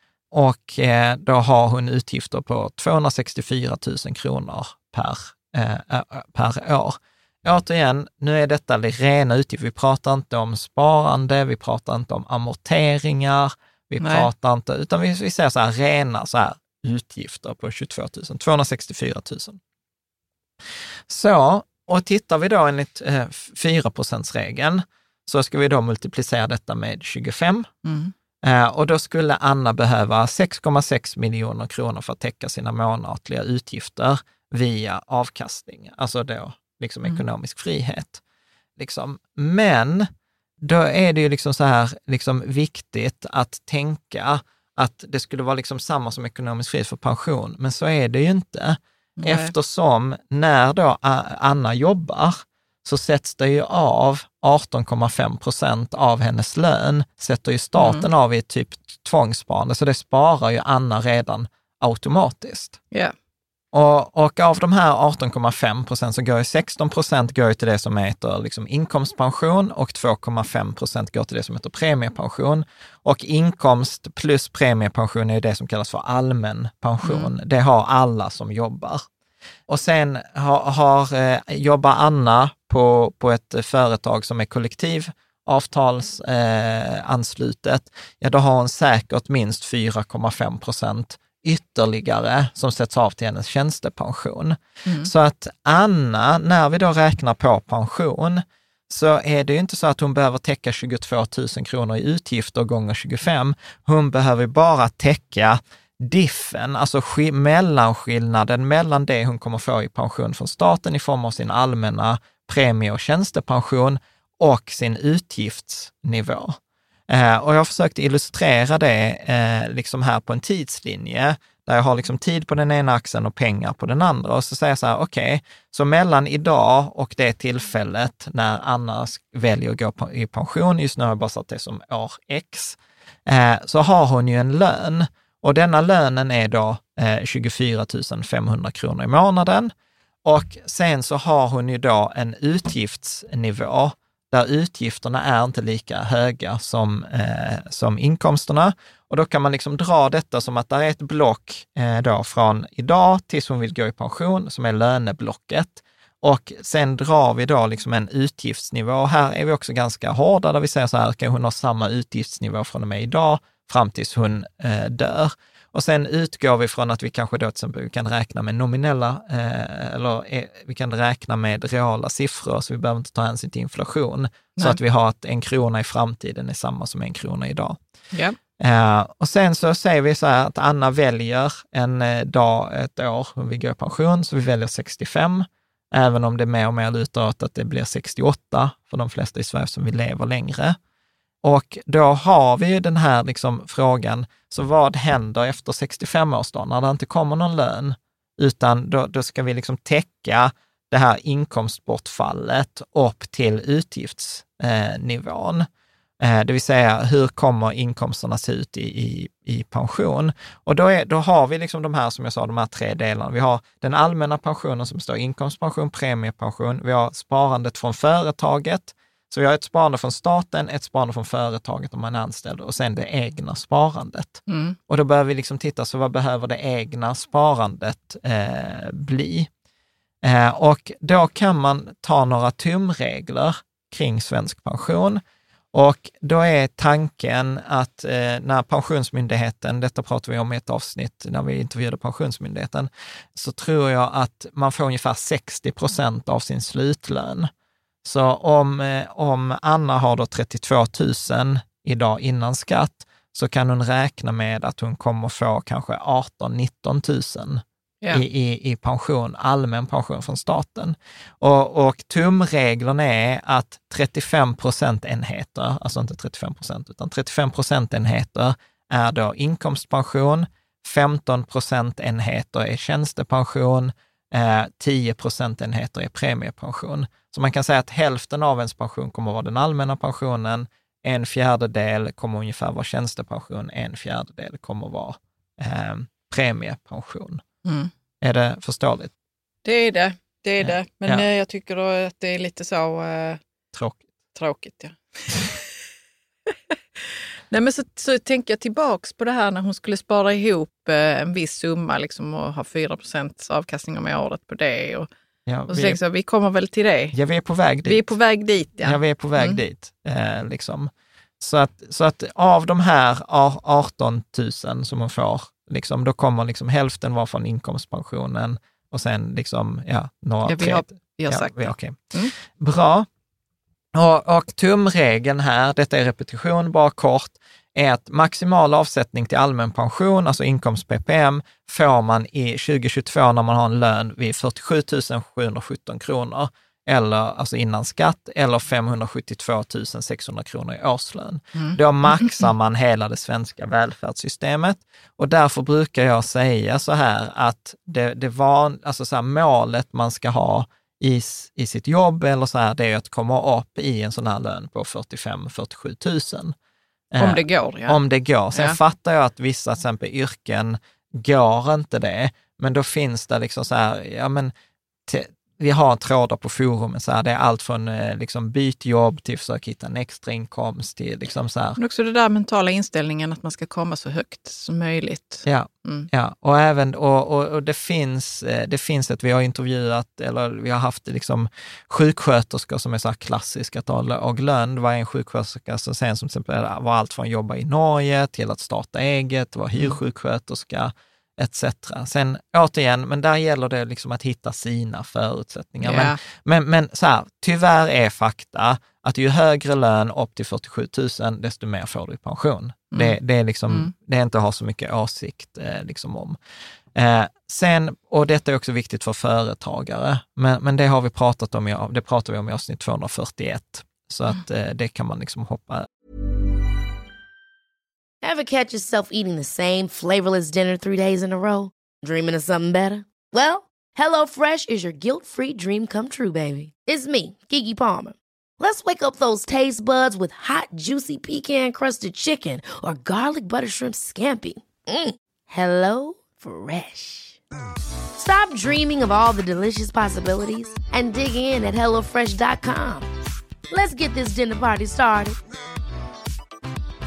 och eh, då har hon utgifter på 264 000 kronor per, eh, per år. Återigen, nu är detta rena utgifter. Vi pratar inte om sparande, vi pratar inte om amorteringar, vi Nej. pratar inte, utan vi, vi säger så här rena så här, utgifter på 22 000, 264 000. Så, och tittar vi då enligt eh, 4% regeln så ska vi då multiplicera detta med 25 Mm. Eh, och då skulle Anna behöva 6,6 miljoner kronor för att täcka sina månatliga utgifter via avkastning, alltså då liksom Mm. ekonomisk frihet. Liksom. Men då är det ju liksom så här liksom viktigt att tänka att det skulle vara liksom samma som ekonomisk frihet för pension, men så är det ju inte. Nej. Eftersom när då Anna jobbar så sätts det ju av 18,5 procent av hennes lön, sätter ju staten Mm. av i ett typ tvångssparande, så det sparar ju Anna redan automatiskt. Ja. Och, och av de här 18,5 procent så går ju 16 procent går till det som heter liksom inkomstpension och 2,5 procent går till det som heter premiepension. Och inkomst plus premiepension är det som kallas för allmän pension. Det har alla som jobbar. Och sen har, har, eh, jobbar Anna på, på ett företag som är kollektiv avtalsanslutet, eh, ja då har hon säkert minst 4,5 procent ytterligare som sätts av till hennes tjänstepension. Så att Anna, när vi då räknar på pension, så är det ju inte så att hon behöver täcka 22 000 kronor i utgifter gånger 25. Hon behöver bara täcka diffen, alltså ski- mellanskillnaden mellan det hon kommer få i pension från staten i form av sin allmänna premie och tjänstepension och sin utgiftsnivå. Eh, och jag har försökt illustrera det eh, liksom här på en tidslinje, där jag har liksom tid på den ena axeln och pengar på den andra. Och så säger jag så här, okej, så mellan idag och det tillfället när Anna väljer att gå i pension, just nu har jag bara satt det som år X, eh, så har hon ju en lön. Och denna lönen är då eh, 24 500 kronor i månaden. Och sen så har hon ju då en utgiftsnivå där utgifterna är inte lika höga som, eh, som inkomsterna. Och då kan man liksom dra detta som att det är ett block eh, då från idag tills hon vill gå i pension, som är löneblocket. Och sen drar vi då liksom en utgiftsnivå. och Här är vi också ganska hårda, där vi säger så här, kan hon ha samma utgiftsnivå från och med idag fram tills hon eh, dör. Och sen utgår vi från att vi kanske då vi kan räkna med nominella, eh, eller eh, vi kan räkna med reala siffror, så vi behöver inte ta hänsyn till inflation. Så Nej. att vi har att en krona i framtiden är samma som en krona idag. Ja. Eh, och sen så säger vi så här att Anna väljer en eh, dag, ett år, hon vill gå i pension, så vi väljer 65, även om det mer och mer lutar åt att det blir 68 för de flesta i Sverige som vill leva längre. Och då har vi ju den här liksom frågan, så vad händer efter 65-årsdagen när det inte kommer någon lön? Utan då, då ska vi liksom täcka det här inkomstbortfallet upp till utgiftsnivån. Eh, det vill säga, hur kommer inkomsterna se ut i, i, i pension? Och då, är, då har vi liksom de här, som jag sa, de här tre delarna. Vi har den allmänna pensionen som består av inkomstpension, premiepension, vi har sparandet från företaget, så vi har ett sparande från staten, ett sparande från företaget om man är anställd och sen det egna sparandet. Mm. Och då behöver vi liksom titta, så vad behöver det egna sparandet eh, bli? Eh, och då kan man ta några tumregler kring svensk pension. Och då är tanken att eh, när Pensionsmyndigheten, detta pratar vi om i ett avsnitt när vi intervjuade Pensionsmyndigheten, så tror jag att man får ungefär 60 procent av sin slutlön. Så om, eh, om Anna har då 32 000 idag innan skatt, så kan hon räkna med att hon kommer få kanske 18-19 000 Ja. i, i, i pension, allmän pension från staten. Och, och tumreglerna är att 35 procentenheter, alltså inte 35 procent, utan 35 procentenheter är då inkomstpension, 15 procentenheter är tjänstepension, eh, 10 procentenheter är premiepension. Så man kan säga att hälften av ens pension kommer att vara den allmänna pensionen, en fjärdedel kommer ungefär vara tjänstepension, en fjärdedel kommer vara eh, premiepension. Mm. Är det förståeligt? Det är det. Det är Ja. det. Men Ja. eh, jag tycker att det är lite så eh, Tråkigt. tråkigt. Ja. Nej, men så, så tänker jag tillbaks på det här när hon skulle spara ihop eh, en viss summa liksom, och ha 4% avkastning om året på det. Och, Ja, och så vi, tänker jag, vi kommer väl till det. ja, vi är på väg dit. Vi är på väg dit. Ja, Ja. vi är på väg Mm. dit. Eh, liksom. så, att, så att av de här a- 18 000 som hon får, liksom, då kommer liksom hälften vara från inkomstpensionen och sen liksom, ja, några Ja, vi har- vi har ja, sagt vi, det. okej. Mm. Bra. Och, och tumregeln här, detta är repetition, bara kort, är att maximal avsättning till allmän pension, alltså inkomst-PPM, får man i 2022 när man har en lön vid 47 717 kronor, eller alltså innan skatt, eller 572 600 kronor i årslön. Då maxar man hela det svenska välfärdssystemet och därför brukar jag säga så här att det, det var, alltså så här, målet man ska ha i, i sitt jobb eller så här, det är att komma upp i en sån här lön på 45-47 000. Om Eh, det går. Ja. om det går. Sen Ja. fattar jag att vissa till exempel yrken går inte det, men då finns det liksom så här, ja men vi har trådar på forumet, så här, det är allt från eh, liksom byt jobb till försök hitta en extra inkomst till liksom så här, Men också det där mentala inställningen att man ska komma så högt som möjligt. ja, Mm. Ja, och även, och, och, och det finns, eh, det finns ett, vi har intervjuat, eller vi har haft liksom sjuksköterskor som är så här klassiska att ha låg lön. Det var en sjuksköterska som sen som exempel var allt från att jobba i Norge till att starta eget, var hyrsjuksköterska etc. Sen återigen, men där gäller det liksom att hitta sina förutsättningar. Men, Ja. men, men så här, tyvärr är fakta att ju högre lön upp till 47 000, desto mer får du i pension. Det, det, är liksom, Mm. det är inte att ha så mycket åsikt eh, liksom om. Eh, sen, och detta är också viktigt för företagare, men, men det har vi pratat om, i, det pratar vi om i avsnitt 241. Så att eh, det kan man liksom hoppa Ever catch yourself eating the same flavorless dinner three days in a row? Dreaming of something better? Well, HelloFresh is your guilt-free dream come true, baby. It's me, Kiki Palmer. Let's wake up those taste buds with hot, juicy pecan-crusted chicken or garlic butter shrimp scampi. Mm. Hello Fresh. Stop dreaming of all the delicious possibilities and dig in at HelloFresh.com. Let's get this dinner party started.